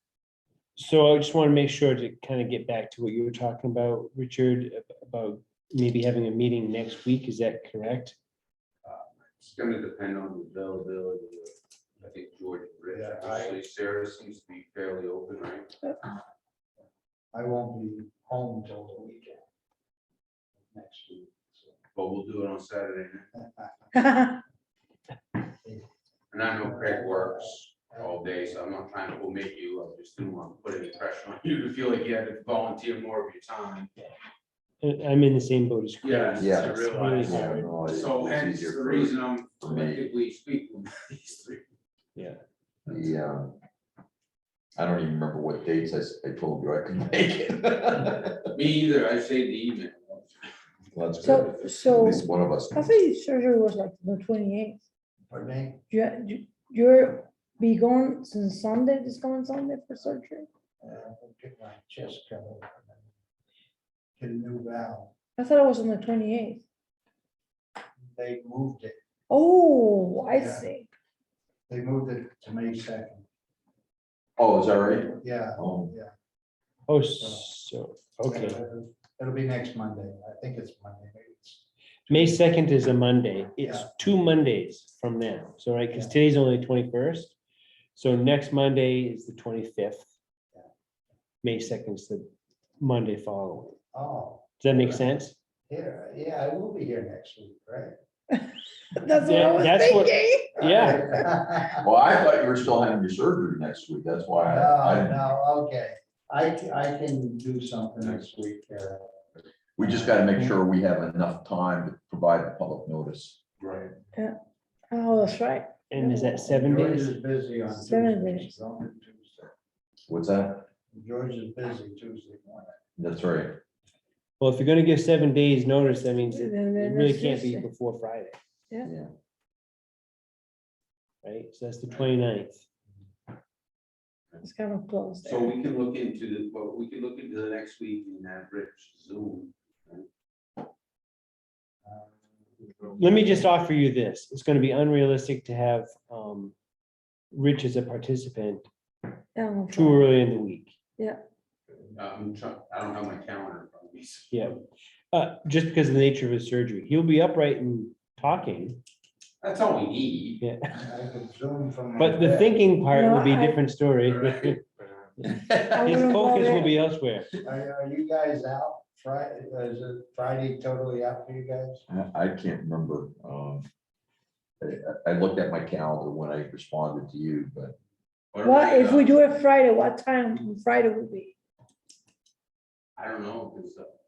so I just want to make sure to kind of get back to what you were talking about, Richard, ab- about maybe having a meeting next week, is that correct? It's gonna depend on the availability of, I think, George and Rich. Yeah, I- Actually, Sarah seems to be fairly open, right? I won't be home till the weekend. Next week. so. But we'll do it on Saturday. night. Right. And I know Craig works all day, so I'm not trying to omit you. I just didn't want to put any pressure on you to feel like you had to volunteer more of your time. I- I'm in the same boat as Chris. Yes, Yeah. I realize. Yeah. So hence the reason I'm for me. collectively speaking, these three. The, um, I don't even remember what dates I, s- I told you I could make it. Me either, I saved the email. Let's So, go. At so least one of us. I think surgery was like the twenty-eighth. Pardon me? You're be gone since Sunday, this coming Sunday for surgery? Uh, I'll Get my chest covered. and then Get a new valve. I thought it was on the twenty-eighth. They moved it. Oh, I Yeah. see. They moved it to May second. Oh, is that right? Yeah. Oh, Oh, so, okay, it'll- Uh, It'll be next Monday. I think it's Monday. maybe it's- May second is a Monday, it's Yeah. two Mondays from now, so right, because Yeah. today's only twenty-first. So next Monday is the twenty-fifth. Yeah. May second is the Monday following, Oh, does that make sense? here, yeah, I will be here next week, right? That's what Yeah, I was that's what- thinking. Yeah, well, I thought you were still having your surgery next week. That's why I, No, I- Oh, no, okay. I, c- I can do something next week. uh, we just gotta make sure we have enough time to provide the public notice. Right. Oh, that's right. and is that seven George days? is busy on Seven Tuesday. days. so I'm on Tuesday. What's that? George is busy Tuesday morning. That's right. Well, if you're gonna give seven days notice, that means it Then- it then really that's can't be Tuesday. before Friday. Yeah. Yeah. Right, so that's the 29th. It's kind of close So there. we can look into the, well, we can look into the next week in that Rich Zoom. Um, Let me just offer you this, it's gonna be unrealistic to have um Rich as a participant Yeah, I'm too fine. early in the week. Uh, I'm trying, I don't have my calendar in front of me. so- Yeah, uh, just because of the nature of his surgery, he'll be upright and talking, That's all we need. yeah, I could zoom from. my but the bed. thinking part will be a No, I- different story. Right. I His wouldn't bother. focus will be elsewhere. Are, are you guys out Friday? Is it Friday totally out for you guys? I- I can't remember. um, I, I I looked at my calendar when I responded to you, but What, if we about- do it Friday, what time on Friday would be? I don't know, because,